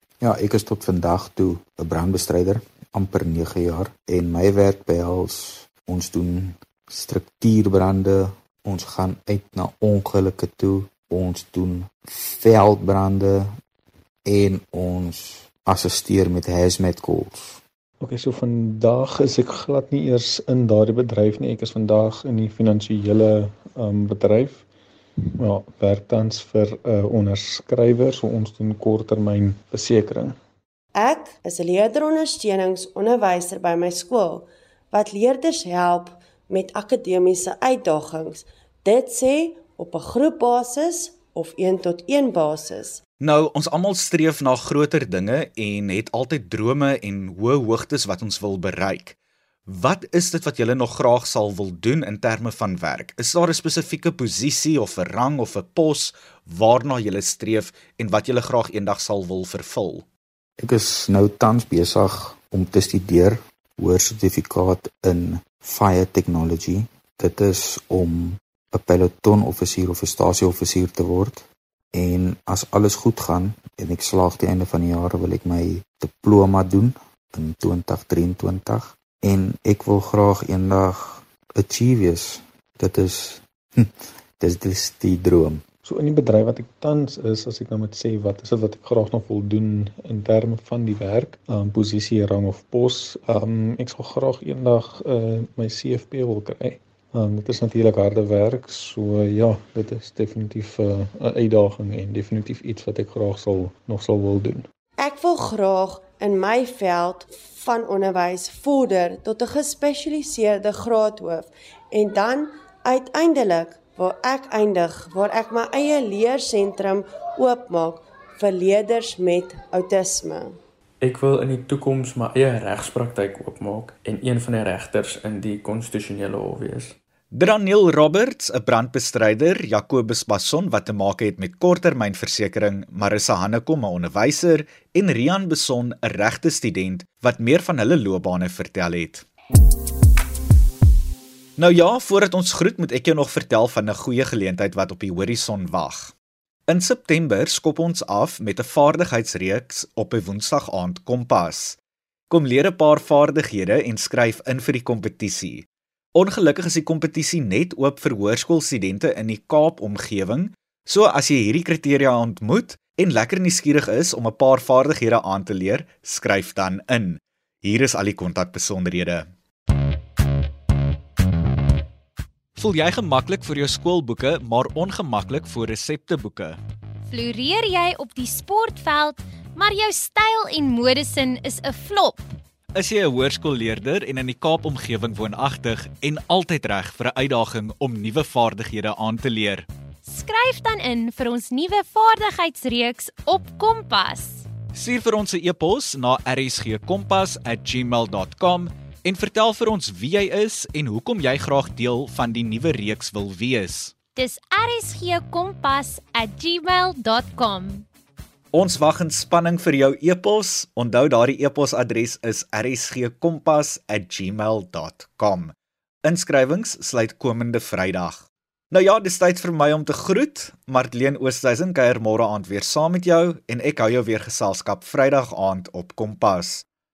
Ja, ek is tot vandag toe 'n brandbestryder, amper 9 jaar en my werk behels ons doen struktuurbrande, ons gaan uit na ongelukke toe, ons doen veldbrande en ons assisteer met hazmat calls. Ok, so vandag is ek glad nie eers in daardie bedryf nie. Ek is vandag in die finansiële um, bedryf. Ja, werk tans vir 'n uh, onderskrywer, so ons doen korttermyn besekering. Ek is 'n leerderondersteuningsonderwyser by my skool wat leerders help met akademiese uitdagings. Dit sê op 'n groepbasis of 1 tot 1 basis. Nou, ons almal streef na groter dinge en het altyd drome en hoë hoogtes wat ons wil bereik. Wat is dit wat jy nog graag sal wil doen in terme van werk? Is daar 'n spesifieke posisie of 'n rang of 'n pos waarna jy streef en wat jy graag eendag sal wil vervul? Ek is nou tans besig om te studeer hoër sertifikaat in fire technology. Dit is om 'n peloton offisier of 'n stasie offisier te word. En as alles goed gaan en ek slaag die einde van die jaar wil ek my diploma doen in 2023 en ek wil graag eendag achieve wees. Dit is dis dis die droom. So in die bedryf wat ek tans is, as ek nou moet sê wat is dit wat ek graag nog wil doen in terme van die werk, um posisie, rang of pos, um ek sal graag eendag uh my CFP wil kry. Um dit is natuurlik harde werk, so ja, dit is definitief 'n uh, uitdaging en definitief iets wat ek graag sal nog sal wil doen. Ek wil graag in my veld van onderwys vorder tot 'n gespesialiseerde graadhoof en dan uiteindelik waar ek eindig, waar ek my eie leersentrum oopmaak vir leerders met outisme. Ek wil in die toekoms my eie regspraktyk oopmaak en een van die regters in die konstitusionele hof wees. Daniel Roberts, 'n brandbestryder, Jacobus Basson wat te maak het met korttermynversekering, Marissa Hannekom, 'n onderwyser en Rian Beson, 'n regte student wat meer van hulle loopbane vertel het. Nou ja, voordat ons groet, moet ek jou nog vertel van 'n goeie geleentheid wat op die horison wag. In September skop ons af met 'n vaardigheidsreeks op 'n Woensdag aand Kompas. Kom leer 'n paar vaardighede en skryf in vir die kompetisie. Ongelukkig is die kompetisie net oop vir hoërskoolstudente in die Kaap omgewing. So as jy hierdie kriteria ontmoet en lekker nuuskierig is om 'n paar vaardighede aan te leer, skryf dan in. Hier is al die kontakbesonderhede. Voel jy gemaklik vir jou skoolboeke, maar ongemaklik vir resepteboeke? Floreer jy op die sportveld, maar jou styl en modesin is 'n flop? Is jy 'n hoërskoolleerder en in die Kaap omgewing woonagtig en altyd reg vir 'n uitdaging om nuwe vaardighede aan te leer? Skryf dan in vir ons nuwe vaardigheidsreeks op Kompas. Stuur vir ons 'n e-pos na rsgkompas@gmail.com en vertel vir ons wie jy is en hoekom jy graag deel van die nuwe reeks wil wees. Dis rsgkompas@gmail.com. Ons wag in spanning vir jou e-pos. Onthou daardie e-posadres is rsgkompas@gmail.com. Inskrywings sluit komende Vrydag. Nou ja, dis tyd vir my om te groet. Martleen Oosthuizen kuier môre aand weer saam met jou en ek hou jou weer geselskap Vrydag aand op Kompas.